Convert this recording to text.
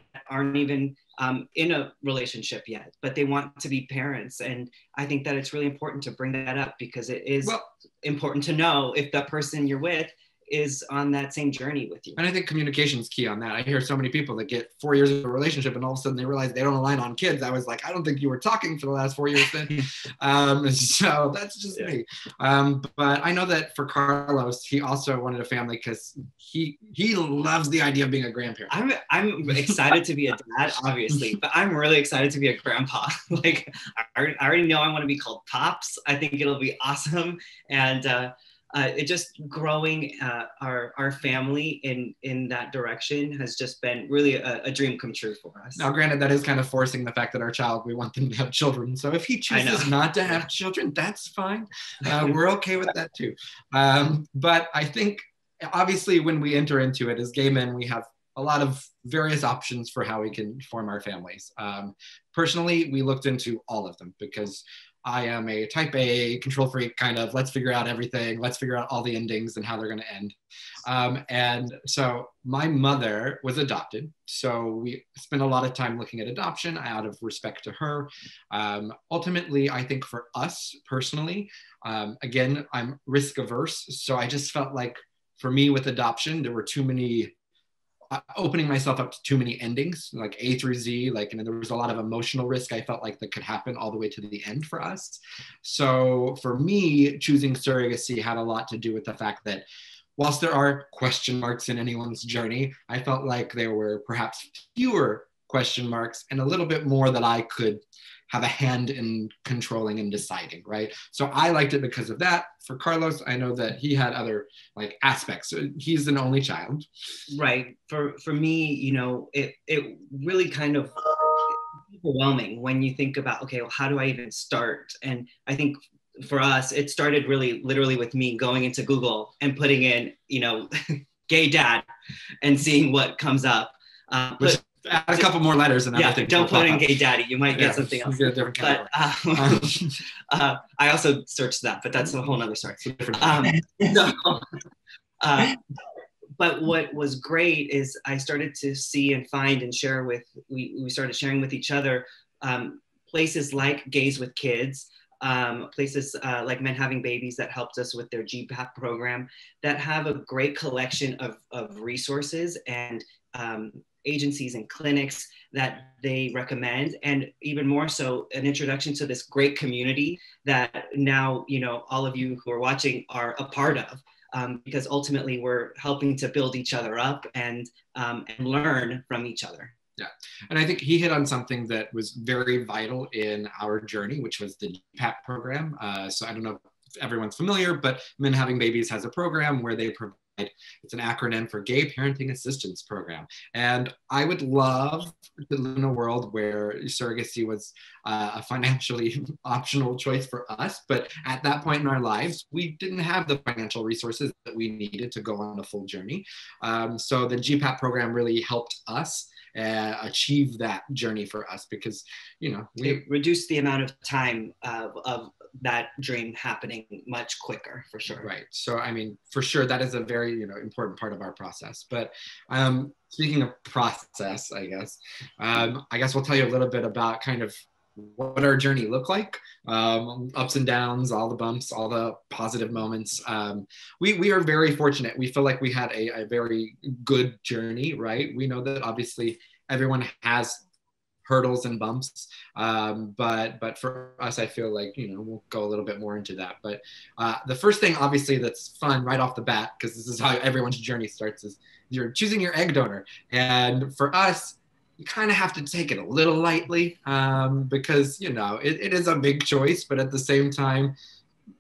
that aren't even um, in a relationship yet but they want to be parents and i think that it's really important to bring that up because it is well, important to know if the person you're with is on that same journey with you. And I think communication is key on that. I hear so many people that get four years of a relationship and all of a sudden they realize they don't align on kids. I was like, I don't think you were talking for the last four years then. um, so that's just yeah. me. Um, but I know that for Carlos, he also wanted a family because he he loves the idea of being a grandparent. I'm I'm excited to be a dad, obviously, but I'm really excited to be a grandpa. like I, I already know I want to be called Pops. I think it'll be awesome. And uh, uh, it just growing uh, our our family in in that direction has just been really a, a, dream come true for us. Now, granted, that is kind of forcing the fact that our child we want them to have children. So if he chooses not to have children, that's fine. Uh, we're okay with that too. Um, but I think obviously when we enter into it as gay men, we have a lot of various options for how we can form our families. Um, personally, we looked into all of them because I am a type A control freak, kind of let's figure out everything, let's figure out all the endings and how they're going to end. Um, and so my mother was adopted. So we spent a lot of time looking at adoption out of respect to her. Um, ultimately, I think for us personally, um, again, I'm risk averse. So I just felt like for me with adoption, there were too many Uh, opening myself up to too many endings, like A through Z. Like, and there was a lot of emotional risk I felt like that could happen all the way to the end for us. So for me, choosing surrogacy had a lot to do with the fact that whilst there are question marks in anyone's journey, I felt like there were perhaps fewer question marks and a little bit more that I could have a hand in controlling and deciding, right? So I liked it because of that. For Carlos, I know that he had other like aspects. He's an only child. Right. For for me, you know, it it really kind of overwhelming when you think about okay, well, how do I even start? And I think for us, it started really literally with me going into Google and putting in, you know, gay dad and seeing what comes up. Uh, but add a couple more letters and yeah, everything. Don't put in gay daddy. You might get yeah, something else. Get a different but, um, uh, I also searched that, but that's a whole nother story. Um, so, uh, but what was great is I started to see and find and share with, we, we started sharing with each other um, places like Gays with Kids, um, places uh, like Men Having Babies that helped us with their GPAP program that have a great collection of, of resources and um, agencies and clinics that they recommend and even more so an introduction to this great community that now you know all of you who are watching are a part of um, because ultimately we're helping to build each other up and um, and learn from each other yeah. And I think he hit on something that was very vital in our journey, which was the GPAP program. Uh, so I don't know if everyone's familiar, but Men Having Babies has a program where they provide it's an acronym for Gay Parenting Assistance Program. And I would love to live in a world where surrogacy was uh, a financially optional choice for us. But at that point in our lives, we didn't have the financial resources that we needed to go on a full journey. Um, so the GPAP program really helped us uh, achieve that journey for us because you know we it reduced the amount of time of, of that dream happening much quicker for sure. Right. So i mean for sure that is a very you know important part of our process. But um speaking of process i guess um i guess we'll tell you a little bit about kind of what our journey looked like. Um, ups and downs all the bumps all the positive moments. Um, we, we are very fortunate. We feel like we had a, a very good journey right? We know that obviously everyone has hurdles and bumps. Um, but but for us i feel like you know we'll go a little bit more into that. But uh, the first thing obviously that's fun right off the bat because this is how everyone's journey starts is you're choosing your egg donor. And for us you kind of have to take it a little lightly um, because you know it, it is a big choice but at the same time